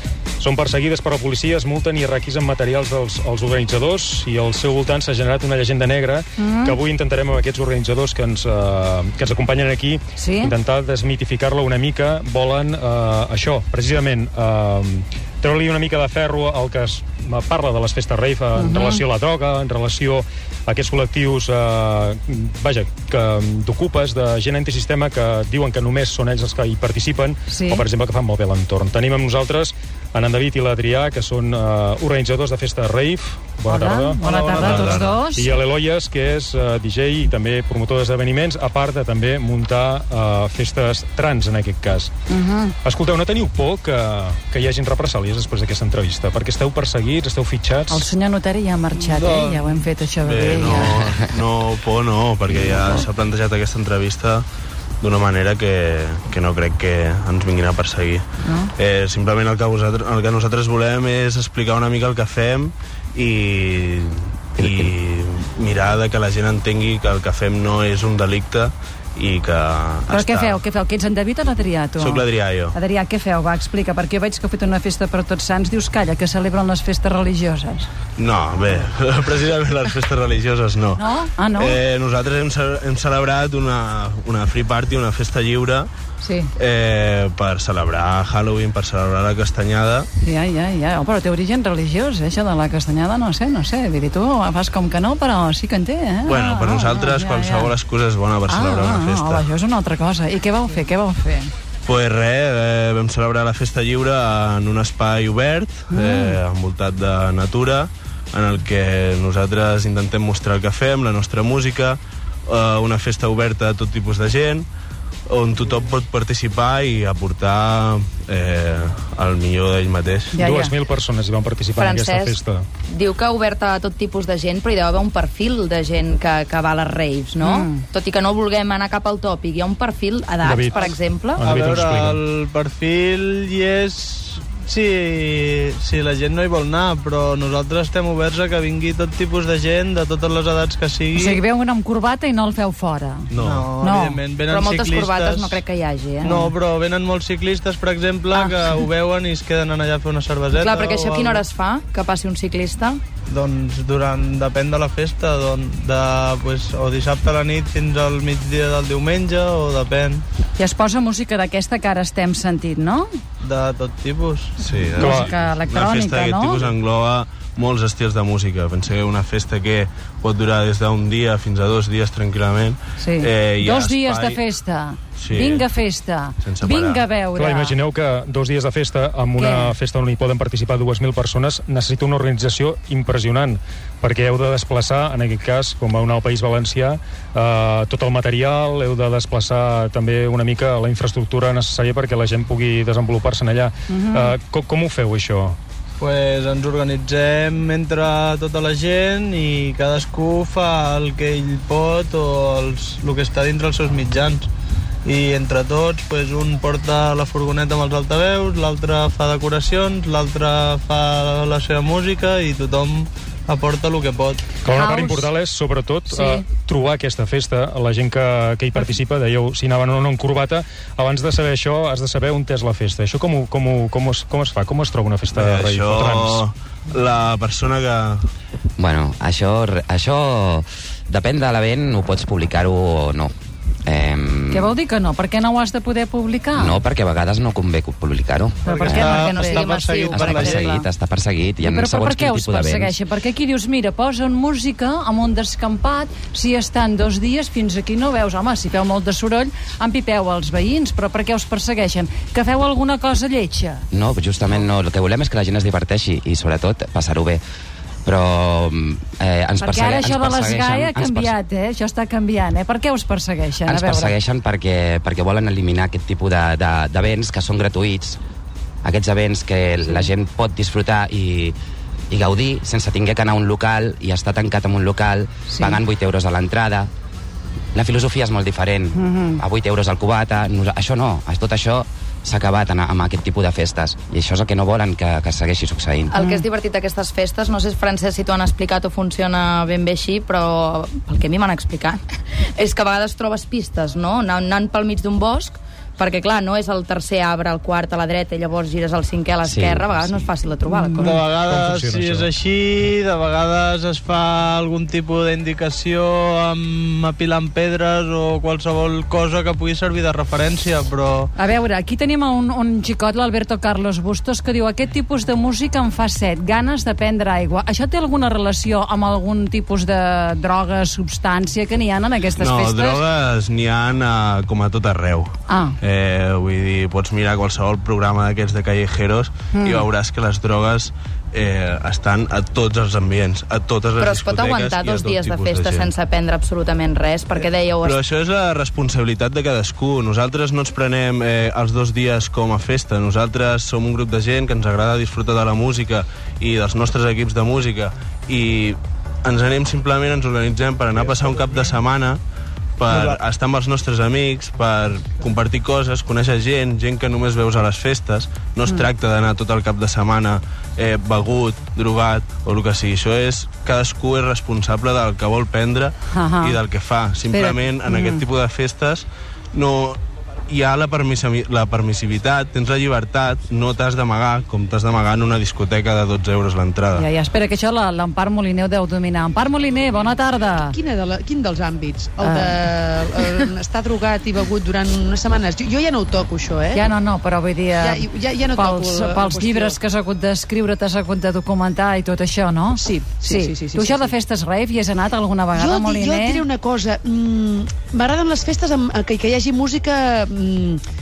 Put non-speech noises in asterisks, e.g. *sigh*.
Són perseguides per la policia, es multen i requisen materials dels els organitzadors i al seu voltant s'ha generat una llegenda negra mm. que avui intentarem amb aquests organitzadors que ens, uh, que ens acompanyen aquí Sí. intentar desmitificar-la una mica. Volen uh, això, precisament, uh, treure-li una mica de ferro al que es eh, parla de les festes rave en relació a la droga, en relació a aquests col·lectius eh, vaja, que t'ocupes de gent antisistema que diuen que només són ells els que hi participen Sí. o, per exemple, que fan molt bé l'entorn. Tenim amb nosaltres en en David i l'Adrià, que són eh, organitzadors de festes rave. Bona tarda. Bona, tarda a tots dos. I a l'Eloies, que és eh, DJ i també promotor d'esdeveniments, a part de també muntar eh, festes trans, en aquest cas. Uh Uh-huh. -huh. Escolteu, no teniu por que, que hi hagin represàlies després d'aquesta entrevista? Perquè esteu perseguits, esteu fitxats... El senyor notari ja ha marxat, no. eh? Ja ho hem fet, això. Bé, bé, no, ja. no, por no, perquè ja s'ha plantejat aquesta entrevista d'una manera que, que no crec que ens vinguin a perseguir. No? Eh, simplement el que, vosaltres, el que nosaltres volem és explicar una mica el que fem i, i mirar de que la gent entengui que el que fem no és un delicte i que Però està... què feu? Què feu? Que ets en David o l'Adrià, tu? Soc l'Adrià, jo. Adrià, què feu? Va, explica, perquè jo veig que heu fet una festa per tots sants. Dius, calla, que celebren les festes religioses. No, bé, *laughs* precisament les festes religioses no. No? Ah, no? Eh, nosaltres hem, ce- hem celebrat una, una free party, una festa lliure, Sí. eh, per celebrar Halloween, per celebrar la castanyada. Ja, ja, ja. Oh, però té origen religiós, eh? això de la castanyada, no sé, no sé. Vull dir, tu fas com que no, però sí que en té, eh? bueno, per nosaltres qualsevol excusa és bona per celebrar ah, una festa. Ah, això és una altra cosa. I què vau fer, què vau fer? pues res, eh, vam celebrar la festa lliure en un espai obert, Mm. eh, envoltat de natura, en el que nosaltres intentem mostrar el que fem, la nostra música, eh, una festa oberta a tot tipus de gent, on tothom pot participar i aportar eh, el millor d'ell mateix. Ja, ja. 2.000 persones hi van participar en aquesta Francesc festa. diu que oberta a tot tipus de gent, però hi deu haver un perfil de gent que, que va a les raves, no? Mm. Tot i que no vulguem anar cap al tòpic, hi ha un perfil edats, David. per exemple? Ah. A David ens veure, explica. el perfil hi és si, si la gent no hi vol anar, però nosaltres estem oberts a que vingui tot tipus de gent, de totes les edats que O sigui. sigui, veu un amb corbata i no el feu fora. No. no, No. evidentment, venen Però moltes ciclistes... corbates no crec que hi hagi, eh? No, però venen molts ciclistes, per exemple, Ah. ah. que ho veuen i es queden allà a fer una cerveseta. Clar, perquè això o a quina algo. hora es fa, que passi un ciclista? Doncs durant, depèn de la festa, doncs, de, pues, o dissabte a la nit fins al migdia del diumenge, o depèn, I es posa música d'aquesta que ara estem sentint, no? de tot tipus. Sí, eh? Música electrònica, Una festa d'aquest no? tipus engloba molts estils de música. Penseu que una festa que pot durar des d'un dia fins a dos dies tranquil·lament. eh, Sí. hi ha Dos dies espai- de festa. Sí. Vinga festa. Sense parar. Vinga a veure. Clar, imagineu que dos dies de festa, amb una Què? festa on hi poden participar 2.000 persones, necessita una organització impressionant, perquè heu de desplaçar, en aquest cas, com va anar al País Valencià, eh, tot el material, heu de desplaçar també una mica la infraestructura necessària perquè la gent pugui desenvolupar-se en allà. Mhm. eh, com, com ho feu, això? Pues ens organitzem entre tota la gent i cadascú fa el que ell pot o els, el que està dintre els seus mitjans. I entre tots, pues, un porta la furgoneta amb els altaveus, l'altre fa decoracions, l'altre fa la seva música i tothom aporta el que pot. Clar, una part House. important és, sobretot, Sí. sí. eh, trobar aquesta festa, la gent que, que hi participa, dèieu si anaven o no en corbata, abans de saber això has de saber on és la festa. Això com, ho- com, ho- com, es, com es fa? Com es troba una festa Bé, de rei? això, la persona que... Bueno, això, això depèn de l'event, ho pots publicar-ho o no. Eh, Què vol dir que no? Per què no ho has de poder publicar? No, perquè a vegades no convé publicar-ho. Però per què? Està- Perquè no està sigui massiu, perseguit per la Està gent. perseguit, està perseguit. Hi ha però, però per segons què quin us tipus d'events. persegueixen? Perquè aquí dius, mira, posen música amb un descampat, si estan dos dies fins aquí no veus. Home, si feu molt de soroll, empipeu els veïns, però per què us persegueixen? Que feu alguna cosa lletja? No, justament no. El que volem és que la gent es diverteixi i, sobretot, passar-ho bé. Però mm, eh, ens, perquè persegue- ara això ens de les persegueixen- GAE ha ens perse- canviat, eh? Això està canviant, eh? Per què us persegueixen? Ens a veure. persegueixen perquè, perquè volen eliminar aquest tipus de- de- d'events que són gratuïts, aquests events que la gent pot disfrutar i, i gaudir sense tinguer que anar a un local i estar tancat en un local Sí. sí. pagant 8 euros a l'entrada. La filosofia és molt diferent. Mhm. A 8 euros al cubata, nos- això no. Tot això s'ha acabat en, amb aquest tipus de festes. I això és el que no volen que, que segueixi succeint. El que Mm. és divertit d'aquestes festes, no sé, Francesc, si t'ho han explicat o funciona ben bé així, però pel que a mi m'han explicat, *laughs* és que a vegades trobes pistes, no? Anant- Anant pel mig d'un bosc, perquè, clar, no és el tercer arbre, el quart a la dreta, i llavors gires el cinquè a l'esquerra, a vegades sí. no és fàcil de trobar la De Mm. cosa. vegades, funciona si això? és així, de vegades es fa algun tipus d'indicació amb apilant pedres o qualsevol cosa que pugui servir de referència, però... A veure, aquí tenim un, un xicot, l'Alberto Carlos Bustos, que diu aquest tipus de música em fa set, ganes de prendre aigua. Això té alguna relació amb algun tipus de droga, substància que n'hi ha en aquestes no, festes? drogues n'hi ha a, com a tot arreu. Ah. Eh, vull dir, pots mirar qualsevol programa d'aquests de callejeros mm. i veuràs que les drogues eh, estan a tots els ambients, a totes les Però es pot discoteques aguantar i a dos tot dies de tipus festa gent. sense prendre absolutament res, perquè dèieu... Però això és la responsabilitat de cadascú. Nosaltres no ens prenem eh, els dos dies com a festa. Nosaltres som un grup de gent que ens agrada disfrutar de la música i dels nostres equips de música. I ens anem simplement, ens organitzem per anar a passar un cap de setmana per estar amb els nostres amics, per compartir coses, conèixer gent, gent que només veus a les festes. No es tracta d'anar tot el cap de setmana eh, begut, drogat o el que sigui. Això és... Cadascú és responsable del que vol prendre Ahà. i del que fa. Simplement, en Mm. aquest tipus de festes, no hi ha la, permissi la permissivitat, tens la llibertat, no t'has d'amagar, com t'has d'amagar en una discoteca de 12 euros l'entrada. Ja, ja, espera, que això la- l'Empar Moliner ho deu dominar. Empar Moliner, bona tarda. Quina de la, quin dels àmbits? Ah. El de eh, estar drogat i begut durant unes setmanes? Jo, jo ja no ho toco, això, eh? Ja no, no, però vull dir... eh, Ja- ja- ja no toco pels, la- la pels qüestió. llibres que has hagut d'escriure, t'has hagut de documentar i tot això, no? Sí, sí, sí, sí, sí, tu sí, això sí. de festes rave hi has anat alguna vegada, jo, di- Moliner? jo et diré una cosa. mm, M'agraden les festes amb, eh, que, que hi hagi música... Mm,